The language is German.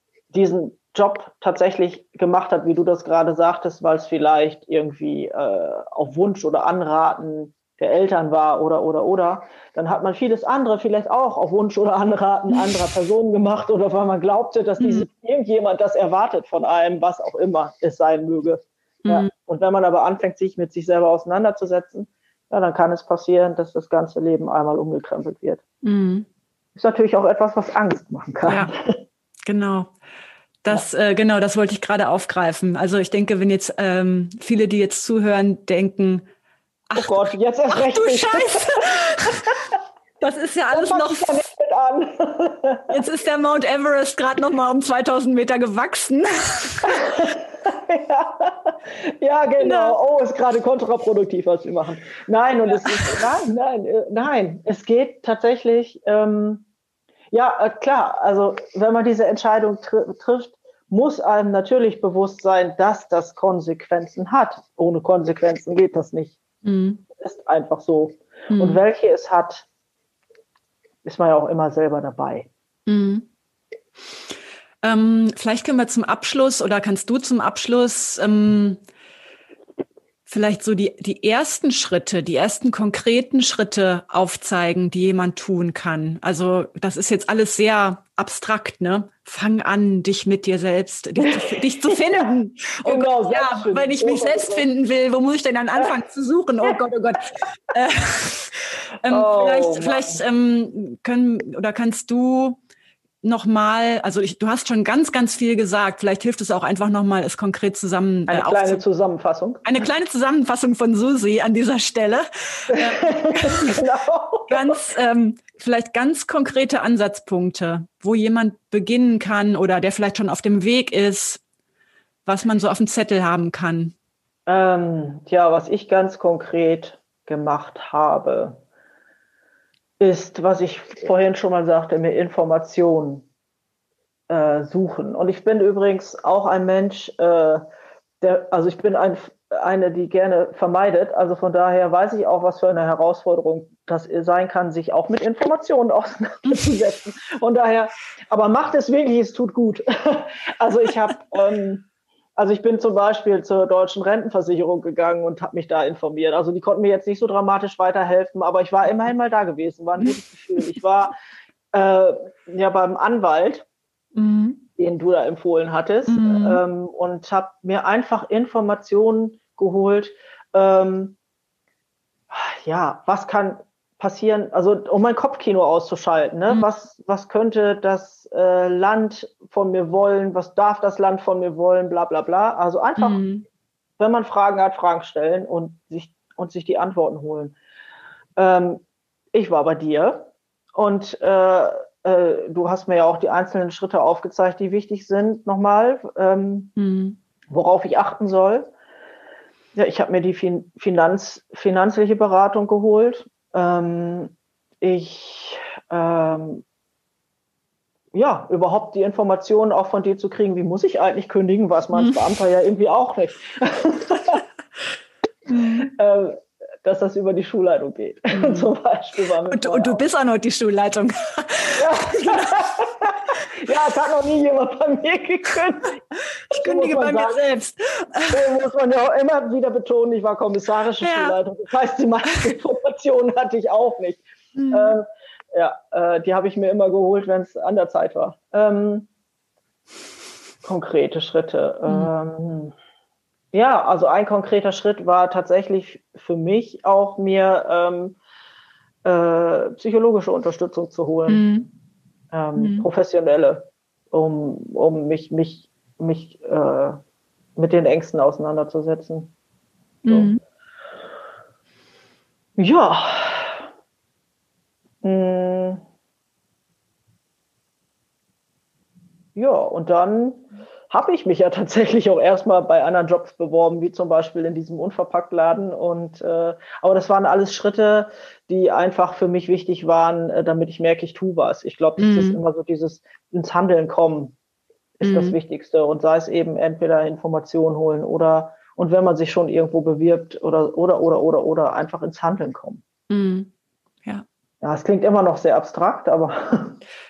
diesen Job tatsächlich gemacht hat, wie du das gerade sagtest, weil es vielleicht irgendwie äh, auf Wunsch oder Anraten der Eltern war oder oder oder, dann hat man vieles andere vielleicht auch auf Wunsch oder Anraten anderer Personen gemacht oder weil man glaubte, dass mhm. diese, irgendjemand das erwartet von einem, was auch immer es sein möge. Mhm. Ja. Und wenn man aber anfängt, sich mit sich selber auseinanderzusetzen, ja, dann kann es passieren, dass das ganze Leben einmal umgekrempelt wird. Mhm ist natürlich auch etwas, was Angst machen kann. Ja, genau. Das, ja. äh, genau, das wollte ich gerade aufgreifen. Also ich denke, wenn jetzt ähm, viele, die jetzt zuhören, denken, ach, oh Gott, jetzt erst ach, recht. Du Scheiße. Das ist ja alles noch. Ja Jetzt ist der Mount Everest gerade noch mal um 2000 Meter gewachsen. ja. ja, genau. Oh, ist gerade kontraproduktiv, was wir machen. Nein, und ja. es ist, nein, nein, äh, nein. Es geht tatsächlich, ähm, ja, äh, klar. Also, wenn man diese Entscheidung tr trifft, muss einem natürlich bewusst sein, dass das Konsequenzen hat. Ohne Konsequenzen geht das nicht. Mhm. Ist einfach so. Mhm. Und welche es hat, ist man ja auch immer selber dabei. Mhm. Ähm, vielleicht können wir zum Abschluss oder kannst du zum Abschluss ähm, vielleicht so die, die ersten Schritte, die ersten konkreten Schritte aufzeigen, die jemand tun kann. Also das ist jetzt alles sehr abstrakt, ne? Fang an, dich mit dir selbst, dich, zu, dich zu finden. Oh genau, Gott, ja, wenn ich mich selbst finden will, wo muss ich denn dann anfangen zu suchen? Oh Gott, oh Gott. Äh, ähm, oh, vielleicht vielleicht ähm, können oder kannst du nochmal, also ich, du hast schon ganz, ganz viel gesagt. Vielleicht hilft es auch einfach nochmal, es konkret zusammen. Äh, Eine kleine Zusammenfassung. Eine kleine Zusammenfassung von Susi an dieser Stelle. genau. Ganz, ähm, vielleicht ganz konkrete Ansatzpunkte, wo jemand beginnen kann oder der vielleicht schon auf dem Weg ist, was man so auf dem Zettel haben kann. Ähm, ja, was ich ganz konkret gemacht habe. Ist, was ich vorhin schon mal sagte, mir Informationen äh, suchen. Und ich bin übrigens auch ein Mensch, äh, der, also ich bin ein, eine, die gerne vermeidet. Also von daher weiß ich auch, was für eine Herausforderung das sein kann, sich auch mit Informationen auseinanderzusetzen. Von daher, aber macht es wirklich, es tut gut. also ich habe ähm, also ich bin zum Beispiel zur deutschen Rentenversicherung gegangen und habe mich da informiert. Also die konnten mir jetzt nicht so dramatisch weiterhelfen, aber ich war immerhin mal da gewesen, war ein gutes Gefühl. Ich war äh, ja beim Anwalt, mhm. den du da empfohlen hattest, mhm. ähm, und habe mir einfach Informationen geholt. Ähm, ja, was kann passieren, also um mein Kopfkino auszuschalten. Ne? Mhm. Was, was könnte das äh, Land von mir wollen? Was darf das Land von mir wollen? Bla bla bla. Also einfach, mhm. wenn man Fragen hat, Fragen stellen und sich, und sich die Antworten holen. Ähm, ich war bei dir und äh, äh, du hast mir ja auch die einzelnen Schritte aufgezeigt, die wichtig sind, nochmal, ähm, mhm. worauf ich achten soll. Ja, ich habe mir die fin Finanz finanzliche Beratung geholt ähm, ich ähm, ja, überhaupt die Informationen auch von dir zu kriegen, wie muss ich eigentlich kündigen, was man als mhm. Beamter ja irgendwie auch nicht. Äh, dass das über die Schulleitung geht. Mhm. Zum Beispiel und, und, du bist auch noch die Schulleitung. ja, ja, es hat noch nie jemand bei mir gekündigt. Ich kündige bei sagen. mir selbst. muss man ja auch immer wieder betonen, ich war kommissarische ja. Schulleitung. Das heißt, die meisten Informationen hatte ich auch nicht. Mhm. Ähm, ja, äh, die habe ich mir immer geholt, wenn es an der Zeit war. Ähm, konkrete Schritte. Mhm. Ähm, ja, also ein konkreter Schritt war tatsächlich für mich auch mir ähm, äh, psychologische Unterstützung zu holen, mhm. Ähm, mhm. professionelle, um, um mich, mich, mich äh, mit den Ängsten auseinanderzusetzen. So. Mhm. Ja. Hm. Ja, und dann habe ich mich ja tatsächlich auch erstmal bei anderen Jobs beworben, wie zum Beispiel in diesem Unverpacktladen. Und äh, aber das waren alles Schritte, die einfach für mich wichtig waren, äh, damit ich merke, ich tue was. Ich glaube, das mhm. ist immer so dieses ins Handeln kommen ist mhm. das Wichtigste. Und sei es eben entweder Informationen holen oder und wenn man sich schon irgendwo bewirbt oder oder oder oder oder einfach ins Handeln kommen. Mhm. Ja. Ja, es klingt immer noch sehr abstrakt, aber.